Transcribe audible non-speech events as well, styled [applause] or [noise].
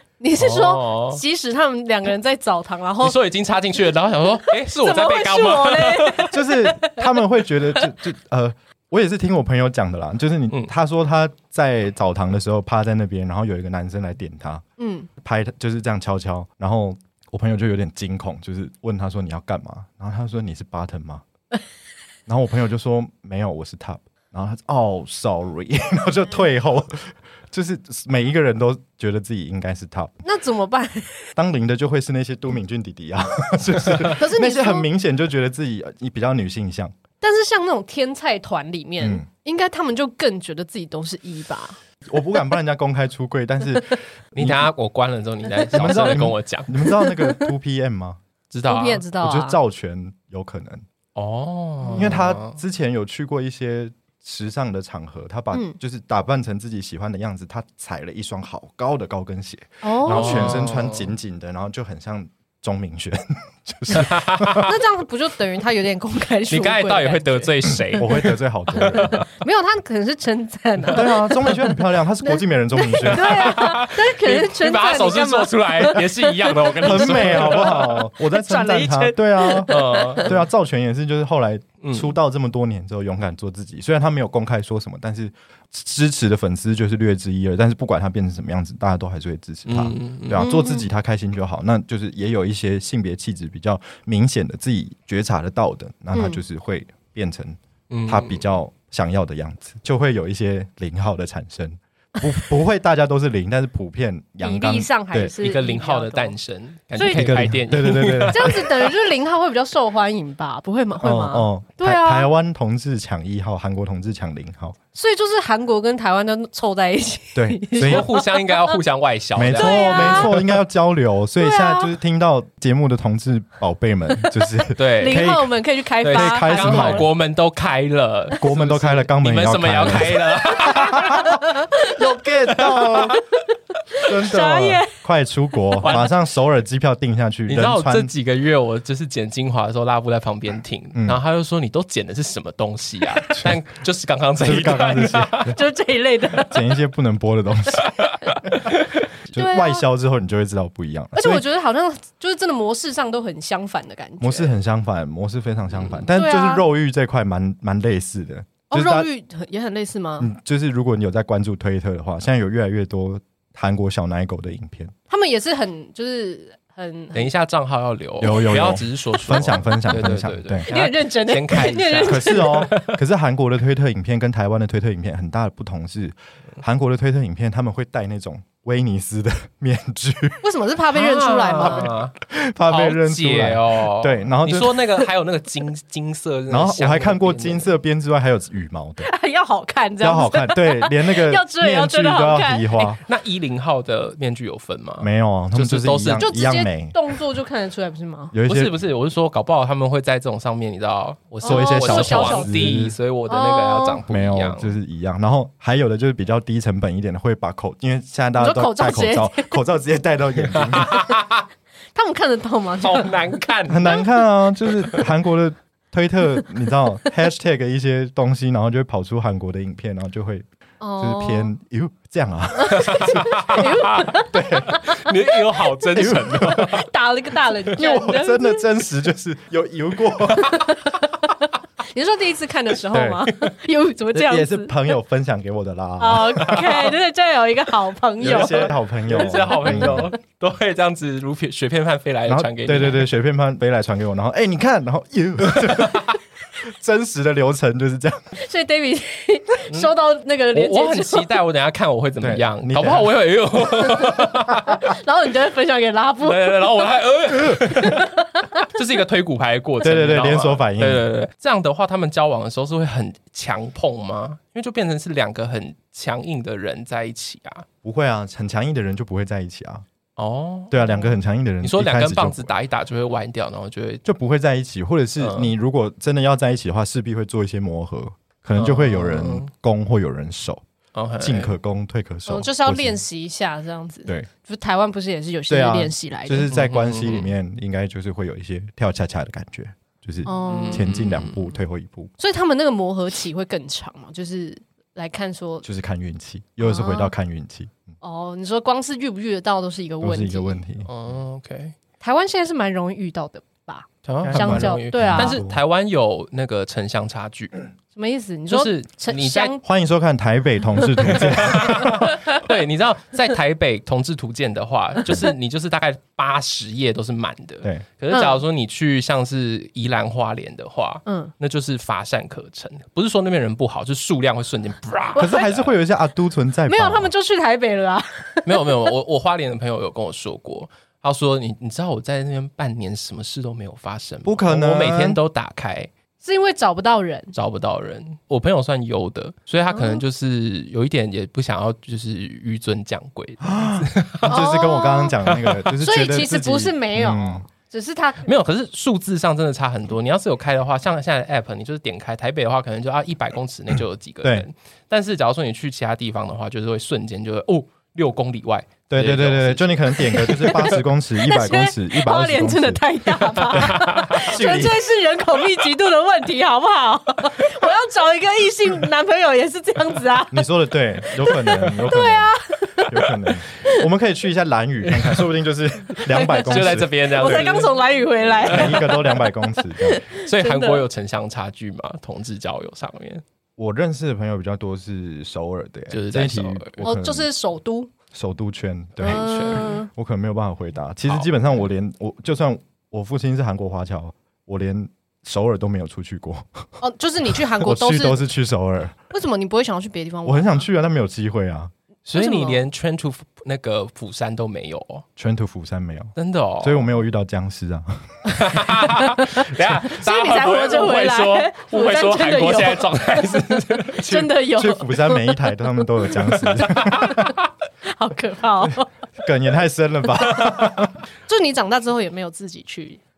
你是说，哦即使他们两个人在澡堂，然后你说已经插进去了，然后想说，哎、是我怎在么被会刚是吗？我嘞？就是他们会觉得就就呃，我也是听我朋友讲的啦，就是你、嗯他说他在澡堂的时候趴在那边，然后有一个男生来点他，嗯，拍他就是这样敲敲，然后我朋友就有点惊恐，就是问他说你要干嘛？然后他说你是 [laughs] button 吗？然后我朋友就说没有，我是 top。然后他说哦，sorry，然 [laughs] 后就退后。 [laughs] 就是每一个人都觉得自己应该是 top，那怎么 [laughs] 办？当零的就会是那些都敏俊弟弟啊，可是那你些说，很明显就觉得自己呃比较女性向。但是像那种天菜团里面，嗯应该他们就更觉得自己都是一吧？我不敢帮人家公开出柜，但 [laughs] 是 [laughs] 你等下我关了之后，你再小们知声道的跟我讲，你们知道 [laughs] 那个 Two PM 吗？知道、普啊？遍知道我啊，觉得赵全有可能，哦，因为他之前有去过一些时尚的场合，他把嗯就是打扮成自己喜欢的样子，他踩了一双好高的高跟鞋，然哦，后全身穿紧紧的，然后就很像钟 [laughs] 明轩，那这样不就等于他有点公开出柜 [laughs] 你的刚才感觉？到底会得罪谁？ [laughs] 我会得罪好 [laughs] 多人。没有？他可能是称赞 [laughs] 啊，对啊，钟明轩很漂亮，她是国际美人钟明轩对。啊，但是可能是你称把赞他手干势做嘛？出 [laughs] 来也是一样的，我跟你说很美好不好？我在称转了赞一她。圈对啊，呃，对啊，赵全也是，就是后来嗯出道这么多年之后，勇敢做自己。虽然他没有公开说什么，但是支持的粉丝就是略知一二。但是不管他变成什么样子，大家都还是会支持他。嗯对啊，做自己，他开心就好。那就是也有一嗯些性别气质比较明显的自己觉察得到的，那他就是会变成嗯他比较想要的样子，就会有一些零号的产生。不不会，大家都是零，但是普遍阳比刚例上还对是嗯一个零号的比较多诞生，感所以觉可以一个拍零电影。对对对对对，这样子等于就是零号会比较受欢迎吧？不会吗？ [laughs] 会吗？哦，哦对啊台台湾同志抢一号，韩国同志抢零号，所以就是韩国跟台湾都凑在一 [laughs] 起， [laughs] 对，所所以以互相应该要互相外销，没错这没样错，应该要交流。所以啊对啊现在就是听到节目的同志宝贝 [laughs] 们，就是对零号们可以去开对，发，开始刚好买国门都开了，国门都开了，肛你门们也什么也要了开了，有 get 到， [laughs] 真傻眼的，快出国，马上首尔机票订下去， [laughs] 你知道仁我这川几个月我就是剪精华的时候，拉布在旁边听，嗯然后他就说你都剪的是什么东西 [laughs] 啊？但就是刚刚这就是一刚段刚这些啊， [laughs] 就是这一 [laughs] 类的。剪一些不能播的东 [laughs] 西，就对啊外销之后你就会知道不一样了。而且所以我觉得好像就是真的模式上都很相反的感觉。模式很相反，模式非常相嗯反，但就是肉欲这块蛮蛮类似的。啊哦，就是大肉欲很也很类似吗？嗯，就是如果你有在关注推特的话，现在有越来越多韩国小奶狗的影片，他们也是很就是嗯很等一下账号要留，有有有不要只是说说分 [laughs] 享分享对对分享对，啊对。你很认真的，先看一你很下认真。可是哦， [laughs] 可是韩国的推特影片跟台湾的推特影片很大的不同是，韩国的推特影片他们会戴那种威尼斯的面具， [laughs] [laughs] 为什么是怕被认出来吗？啊怕被认出好解来。哦。对，然后你就说那个还有那个金金色，然后我还看过金，色边之外还有羽毛的，要好看这啊要样好子，看，对，连那个要遮也要面具遮都得好要看提花，那一零号的面具有分吗？没有啊，他们哦就是是都一是样就一直样接美，动作就看得出来，不是吗？有一不是些不是，我是说搞不好他们会在这种上面，你知道，我是做一些小我是巧皇思嗯帝，所以我的那个要长不一没有样，。就是一样。然后还有的就是比较低成本一点的，会把口，因为现在大家你说都口罩戴口罩，口罩直接戴到眼睛，他们看得到吗？哦好难看，很难看啊。就是韩国的推特，你知 [laughs] 道 hashtag 一些东西，然后就会跑出韩国的影片，然后就会就哦是偏哟这样 [laughs] 啊，你有好真诚哦的，打了一个大冷 [laughs] 因为我战。真的真实就是有游 [laughs] 过， [laughs] 你是说第一次看的时候吗？ [laughs] 有怎么这样也是子朋友分享给我的啦。 ？OK，真的就有一个好朋友有一，些好朋友， [laughs] 嗯有一些好朋友都会这样子如片雪片般飞来然地后传给你，啊对对，对，雪片潘飞来传给我，然后哎、你看，然后哟， [laughs] 真实的流程就是这样。所以 [laughs] David [laughs] 收到那个链我我接很之后期，待，我等一下看我会怎么样对，你搞不好我有用，然后你就会分享给拉布对。对对，然后我还呃， [laughs] 这是一个推骨牌的过程，对对对你知道吗连锁反应对对对，这样的话，他们交往的时候是会很强碰吗？因为就变成是两个很强硬的人在一起啊。不会啊，很强硬的人就不会在一起啊。哦，对啊，两个很强硬的人，你说两一开根始棒子打一打就会弯掉，然后就会就就不会在一起，或者是嗯你如果真的要在一起的话，势必会做一些磨合，可能就会有人嗯攻或有人守，哦进可攻退可嗯，守，就是要或是练。习一下这样子。对，就台湾不是也是有些对啊练习来的，就是在关系里嗯面，应该就是会有一些跳恰恰的感觉，就是哦、嗯前进两步，退后一步，所以他们那个磨合期会更长嘛，就是来看说，就是看运气，又是回到看运气，哦，你说光是遇不遇得到都是一个嗯都问是题，一个问题。哦，OK，台湾现在是蛮容易遇到的吧？台湾相蛮较容易对啊但是台湾有那个城乡差距，什么意思？你就说是城你在乡欢迎收看台北同志图鉴。 [laughs] 对，你知道在台北同志图鉴的话，就是你就是大概八十页都是满 [laughs] 的，对，可是假如说你去像是宜兰花莲的话，嗯，那就是乏善可陈。不是说那边人不好，就是数量会瞬间啪。可是还是会有一些阿都存在吧。没有，他们就去台北了啊。没有没有，我我花莲的朋友有跟我说过，他说你你知道我在那边半年什么事都没有发生吗，不可能啊我每天都打开。是因为找不到人，找不到人，我朋友算优的，所以他可能就是有一点也不想要，就是纡尊降贵。就是跟我刚刚讲的那个，就是哦所以觉得其实自己不是没有嗯只是他没有，可是数字上真的差很多。你要是有开的话，像现在的 app，你就是点开台北的话，可能就啊一百公尺内就有几个人。但是假如说你去其他地方的话，就是会瞬间就会哦六公里外。对对对对对，就你可能点个 [laughs] 就是八十公尺、一百公尺、一百花二十莲公真的尺，太大吧，距纯离粹是人口密集度的问题，好不好？ [laughs] 我要找一个异性男朋友也是这样子啊。你说的对，有可能，有可能，对啊，有可能，我们可以去一下蓝屿看看，说不定就是两百公尺，就在这边这样 [laughs] 我子。才刚从蓝屿回来，每一个都两百公尺这样。所以真韩国的有城乡差距嘛？同志交友上面，我认识的朋友比较多是首尔的耶，就是这在一题首尔我可哦能首都，哦首都圈，对嗯，我可能没有办法回答。其实好基本上我连我就算我父亲是韩国华侨，我连首尔都没有出去过，哦，就是你去韩国我都去是都是去首尔，为什么你不会想要去别的地方哦玩？我很想，去啊，但没有机会啊，所以为什你么连 train to 那个釜山都没有哦，全途釜山没有。真的哦。所以我没有遇到僵尸啊！等一下，所以你大才家会不会活着回来误会说误会说釜山真的韩国有现在状态 [laughs] 是真的有，去釜山每一台他们都有僵 [laughs] 尸，好可怕哦！梗也太深了吧！ [laughs] 就你长大之后也没有自己去，